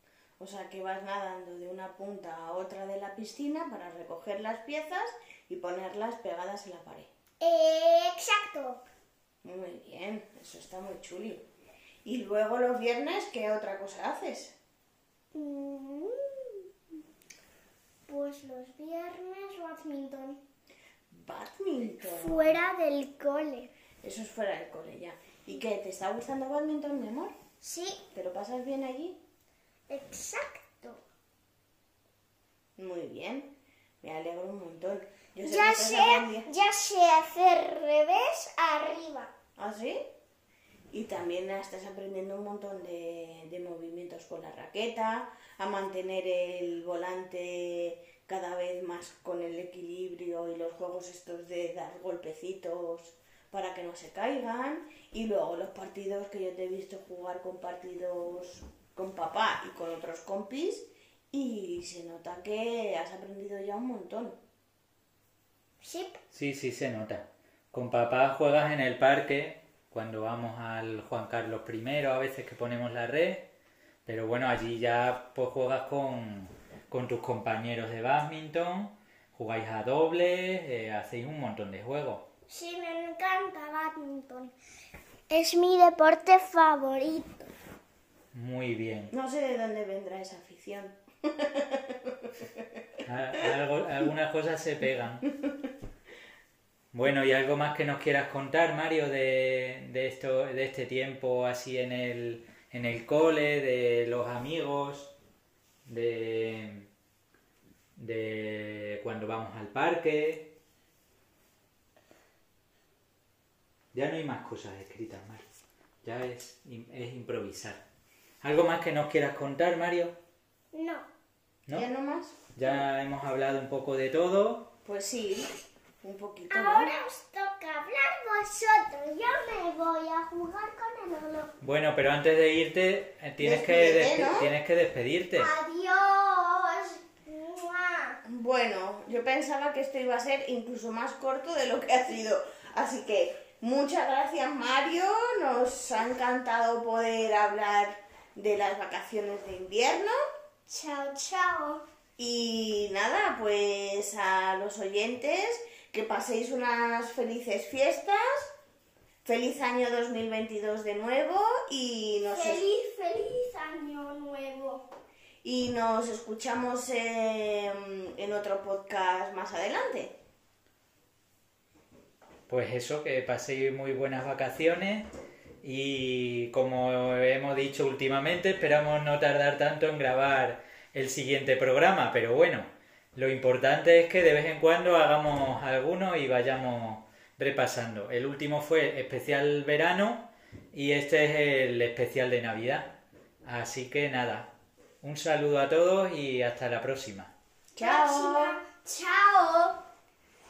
O sea, que vas nadando de una punta a otra de la piscina para recoger las piezas y ponerlas pegadas en la pared. Eh, exacto. Muy bien, eso está muy chuli. Y luego los viernes, ¿qué otra cosa haces? Mm. Pues los viernes badminton. Badminton. Fuera del cole. Eso es fuera del cole ya. ¿Y qué? ¿Te está gustando badminton, mi amor? Sí, ¿Te lo pasas bien allí? exacto. Muy bien. Me alegro un montón. Yo sé Ya que sé, estás aprendiendo- ya sé hacer revés arriba. ¿Ah, sí? Y también estás aprendiendo un montón de, de movimientos con la raqueta, a mantener el volante cada vez más con el equilibrio y los juegos estos de dar golpecitos para que no se caigan. Y luego los partidos que yo te he visto jugar con partidos con papá y con otros compis. Y se nota que has aprendido ya un montón. Sí, Sí, sí, se nota. Con papá juegas en el parque, cuando vamos al Juan Carlos I, a veces que ponemos la red, pero bueno, allí ya pues juegas con, con tus compañeros de bádminton, jugáis a dobles, eh, hacéis un montón de juegos. sí, me encanta badminton. Es mi deporte favorito. Muy bien. No sé de dónde vendrá esa afición. A- algo- algunas cosas se pegan. Bueno, ¿y algo más que nos quieras contar, Mario, de, de esto, de este tiempo así en el, en el cole, de los amigos, de, de cuando vamos al parque? Ya no hay más cosas escritas, Mario. Ya es, es improvisar. ¿Algo más que nos quieras contar, Mario? No, ¿No? ¿Ya no más? Ya hemos hablado un poco de todo. Pues sí, un poquito. ¿no? ahora os toca hablar vosotros. Yo me voy a jugar con el reloj. Bueno, pero antes de irte, eh, tienes, que, Despídete, despe- ¿no? tienes que despedirte. Adiós. Mua. Bueno, yo pensaba que esto iba a ser incluso más corto de lo que ha sido. Así que muchas gracias Mario, nos ha encantado poder hablar de las vacaciones de invierno. Chao, chao. Y nada, pues a los oyentes, que paséis unas felices fiestas. Feliz año 2022 de nuevo y nos Feliz, feliz año nuevo. Y nos escuchamos em, en otro podcast más adelante. Pues eso, que paséis muy buenas vacaciones y como hemos dicho últimamente, esperamos no tardar tanto en grabar el siguiente programa, pero bueno, lo importante es que de vez en cuando hagamos alguno y vayamos repasando. El último fue especial verano y este es el especial de Navidad. Así que nada, un saludo a todos y hasta la próxima. Chao. Próxima. Chao.